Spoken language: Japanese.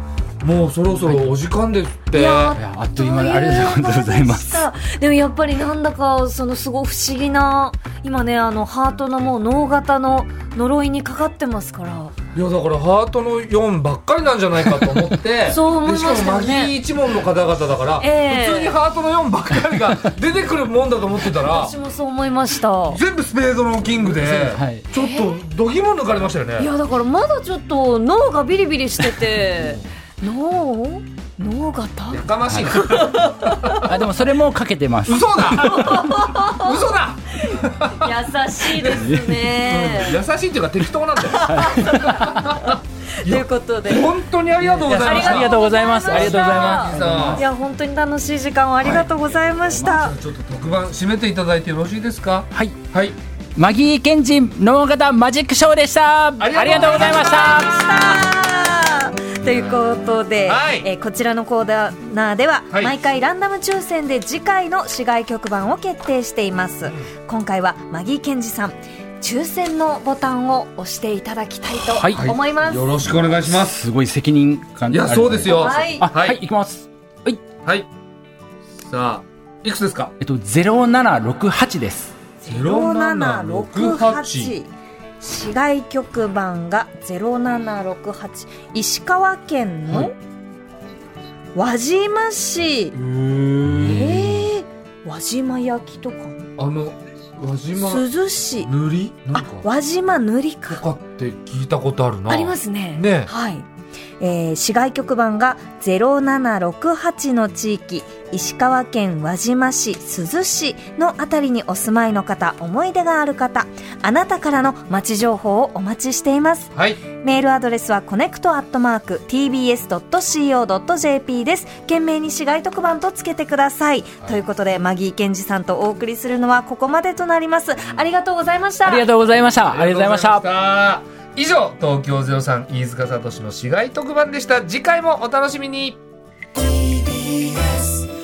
もうそろそろお時間ですって、えいやいやあっという間でありがとうございますありがとうございましたでもやっぱりなんだかそのすごい不思議な今ねあのハートのもう脳型の呪いにかかってますからいやだからハートの4ばっかりなんじゃないかと思っ てそう思いましたよねでしかもマギー一門の方々だから、ええ普通にハートの4ばっかりが出てくるもんだと思ってたら私もそう思いました全部スペードのキングで、はいちょっと度肝抜かれましたよね、いやだからまだちょっと脳がビリビリして て脳脳型やか ましいなあでもそれもかけてます嘘だ嘘だ優しいですね 優しいっていうか適当なんだよということで本当にありがとうございましたありがとうございますありがとうございますさいや本当に楽しい時間をありがとうございました、あちょっと特番締めていただいてよろしいですかはいはいマギーケンジン脳型マジックショーでしたありがとうございましたということで、はいえーこちらのコーナーでは、はい毎回ランダム抽選で次回の市外局番を決定しています、今回はマギーケンジさん抽選のボタンを押していただきたいはいと思います、よろしくお願いしますすごい責任感いやそうですよはいあはい、はいい、きますはいさあいくつですかえっと0768ですゼ0768市外局番が0768石川県の輪島市、えー、輪島焼きとかあの輪島塗涼しりなあんか輪島塗りとかかって聞いたことあるなありますねねはい、えー、市外局番が0768の地域石川県輪島市珠洲市のあたりにお住まいの方思い出がある方あなたからの街情報をお待ちしていますはいメールアドレスはコネクトアットマーク tbs.co.jp です。懸命に市街特番とつけてください。ということで、マギーケンジさんとお送りするのはここまでとなります。ありがとうございました。ありがとうございましたありがとうございましたありがとうございました以上東京03飯塚聡の市街特番でした次回もお楽しみに